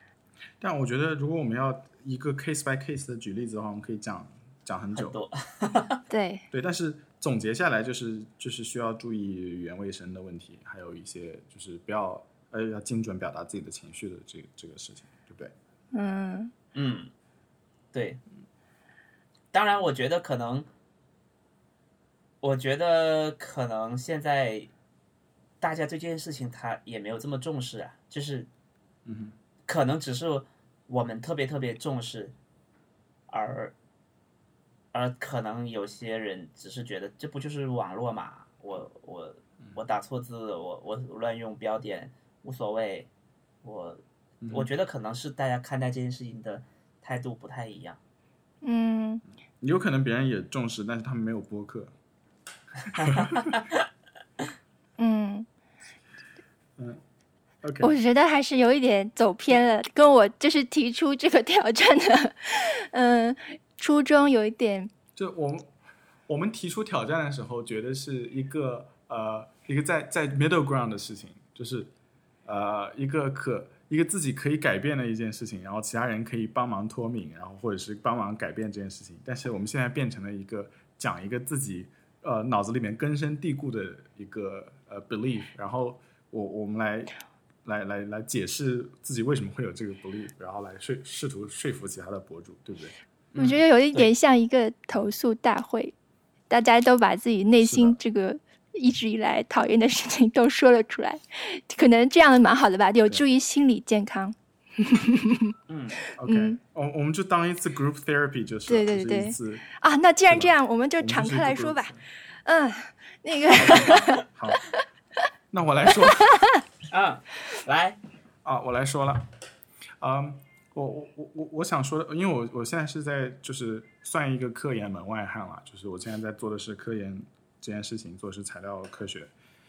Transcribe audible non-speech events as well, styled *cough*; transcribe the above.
但我觉得如果我们要一个 case by case 的举例子的话，我们可以讲讲很久。很多对，对，但是总结下来就是就是需要注意语言卫生的问题，还有一些就是不要呃要精准表达自己的情绪的这个这个事情，对不对？嗯嗯，对。当然，我觉得可能，我觉得可能现在大家对这件事情他也没有这么重视啊，就是，嗯，可能只是我们特别特别重视，而而可能有些人只是觉得这不就是网络嘛，我我我打错字，我我乱用标点无所谓，我我觉得可能是大家看待这件事情的态度不太一样。嗯，有可能别人也重视，但是他们没有播客。嗯， OK，我觉得还是有一点走偏了，跟我就是提出这个挑战的，嗯，初衷有一点，就我们我们提出挑战的时候，觉得是一个呃一个在在 middle ground 的事情，就是呃一个可一个自己可以改变的一件事情，然后其他人可以帮忙脱敏，然后或者是帮忙改变这件事情。但是我们现在变成了一个讲一个自己呃脑子里面根深蒂固的一个呃 belief，然后我我们来来来来解释自己为什么会有这个 belief，然后来说试图说服其他的博主，对不对？我嗯觉得有一点像一个投诉大会，大家都把自己内是心的这个一直以来讨厌的事情都说了出来，可能这样蛮好的吧，有助于心理健康。嗯， OK，、嗯我我们就当一次 group therapy 就是了，对对就是对一次啊，那既是然吧这样，我们就我们敞是开一来个说 group 吧。嗯，那个 *laughs* 好，那我来说啊，来，啊，我来说了，嗯，我我我我我想说的，因为我我现在是在就是算一个科研门外汉了，就是我现在在做的是科研这件事情，做的是材料科学，